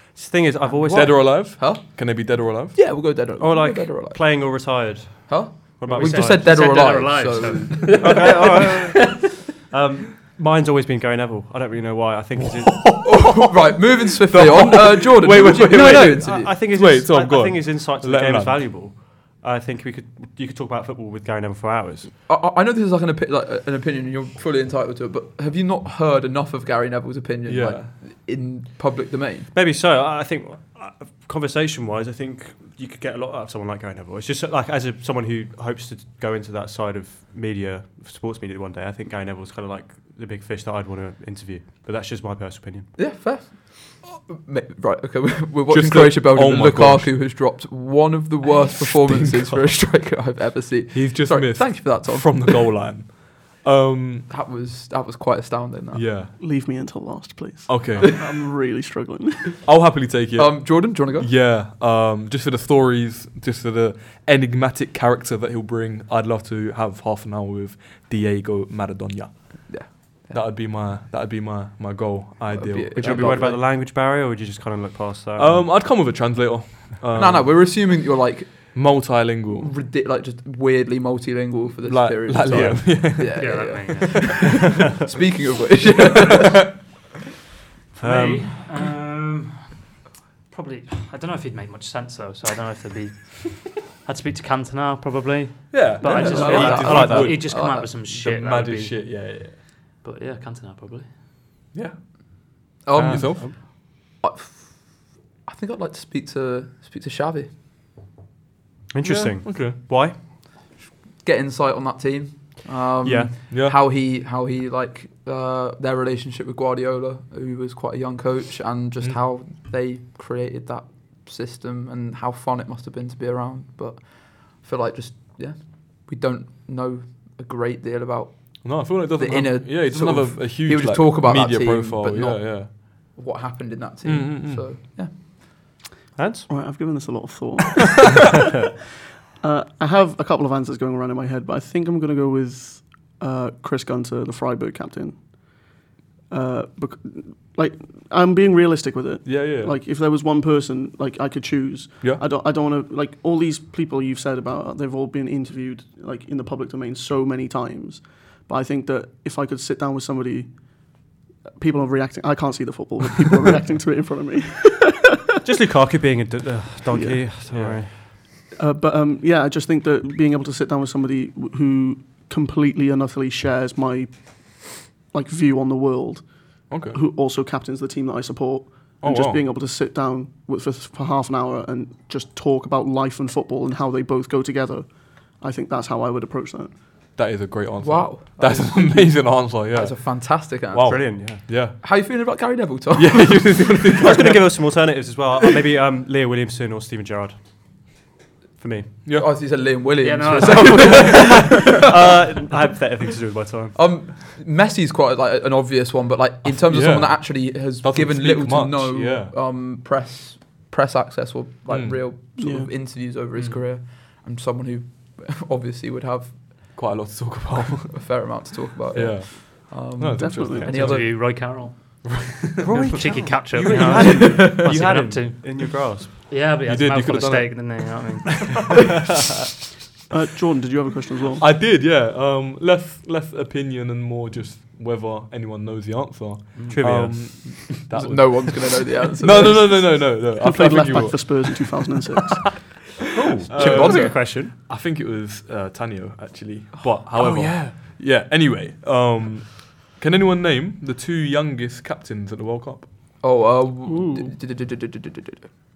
The thing is, I've always Dead or alive? Huh? Can they be dead or alive? Yeah, we'll go dead or alive. or like dead or alive. playing or retired. Huh? What about We've just said retired? dead, Said or, dead alive, or alive, So okay, all right. um, mine's always been Gary Neville. I don't really know why. I think it's his, right, moving swiftly on. Uh, Jordan, Wait, who wait, would you, wait, who no, would no. you interview? I, I think his Wait, ins- Tom, I, go I on. think his insight to Let the him game is land. valuable. I think we could you could talk about football with Gary Neville for hours. I, I I know this is like an, opi- like uh, an opinion, and you're fully entitled to it, but have you not heard enough of Gary Neville's opinion Yeah. like, in public domain? Maybe so. I I think uh, conversation-wise, I think you could get a lot out of someone like Gary Neville. It's just like as a, someone who hopes to go into that side of media, sports media one day. I think Gary Neville's kind of like the big fish that I'd want to interview. But that's just my personal opinion. Yeah, fair. Ma- Right, okay, we're, we're watching Just the- Croatia Belgium, oh and my gosh. Lukaku has dropped one of the worst performances for a striker I've ever seen. He's just Sorry, missed thank you for that, Tom. from the goal line. Um, that was that was quite astounding. That. yeah. Leave me until last, please. Okay. I'm really struggling. I'll happily take it. Um, Jordan, do you want to go? yeah. Um, just for the stories, just for the enigmatic character that he'll bring, I'd love to have half an hour with Diego Maradona. Yeah. That would be my that would be my my goal That'd ideal. be- Would you that'd be worried about the lovely. language barrier, or would you just kind of look past that? Um, I'd come with a translator. Um, no, no, we're assuming that you're like multilingual. ridic- like just weirdly multilingual for this Like, period. like of time. Liam. Yeah. Yeah, yeah, yeah. that thing. Speaking of which, For me, Um, um, probably. I don't know if he'd make much sense though, so I don't know if there'd be. I'd speak to Cantona probably, yeah. but I no, just no, feel I like, like that, I like that. he'd just I come like out that. with some the shit. that would maddest be- shit. Yeah, yeah. But yeah, Cantona probably. Yeah. um, Um, yourself? I, I think I'd like to speak to speak to Xavi, interesting. Yeah, okay. Why? get insight on that team. Um, Yeah. Yeah. how he how he like uh, their relationship with Guardiola, who was quite a young coach, and just Mm. how they created that system and how fun it must have been to be around. But I feel like just yeah, we don't know a great deal about No, I feel like it doesn't. the have, inner yeah, he doesn't sort have of- a, a huge. he would just like, talk about that media team, profile. but yeah, not- yeah. what happened in that team. Mm, mm, mm. So yeah, Ants? All right, I've given this a lot of thought. uh, I have a couple of answers going around in my head, but I think I'm going to go with uh, Chris Gunter, the Freiburg captain. Uh, bec- like, I'm being realistic with it. Yeah, yeah. Like, if there was one person, like, I could choose. yeah. I don't. I don't want to like all these people you've said about. They've all been interviewed like in the public domain so many times, but I think that if I could sit down with somebody, people are reacting. I can't see the football, but people are reacting to it in front of me. just Lukaku being a d- uh, donkey. Sorry. Uh, but um, yeah, I just think that being able to sit down with somebody w- who completely and utterly shares my like view on the world, okay. who also captains the team that I support. Oh, And just wow. being able to sit down with, for, for half an hour and just talk about life and football and how they both go together, I think that's how I would approach that. That is a great answer. wow, That's that is, an amazing answer. Yeah. that's a fantastic answer. Wow. Brilliant. Yeah. yeah. How you feeling about Gary Neville, Tom? Yeah. you just- I was going to give us some alternatives as well. Uh, Maybe um, Leah Williamson or Stephen Gerrard. For me, yeah. Oh, so you said Liam Williams. Yeah, no, for a I- second. uh, I have better things to do with my time. Um, Messi's quite like an obvious one, but like in terms of yeah. someone that actually has Doesn't given speak little much, to no yeah. um, press press access or like Mm. real sort of Yeah. interviews over his Mm. career, and someone who obviously would have Quite a lot to talk about. a fair amount to talk about. yeah. Um, No, it's Definitely. interesting. Any other- Interview Roy Carroll. cheeky catch up. You, you know, had him. what's You he had been him up to? in your grasp. Yeah, but he You had did, you a mouthful of could've done steak, didn't he? You know what I mean? Uh, Jordan, did you have a question as well? I did, yeah. Um, less less opinion and more just whether anyone knows the answer. Trivia. Uh, Um, that was- no one's going to know the answer. no, no, no, no, no, no, no. I played think left you back will. for Spurs in 2006. Uh, That's a good question. I think it was uh, Tanio actually. But however, Oh, yeah. yeah. Anyway, um, can anyone name the two youngest captains at the World Cup? Oh, uh, Ooh. w- d- d- d- d- d- d- d- d- d- d-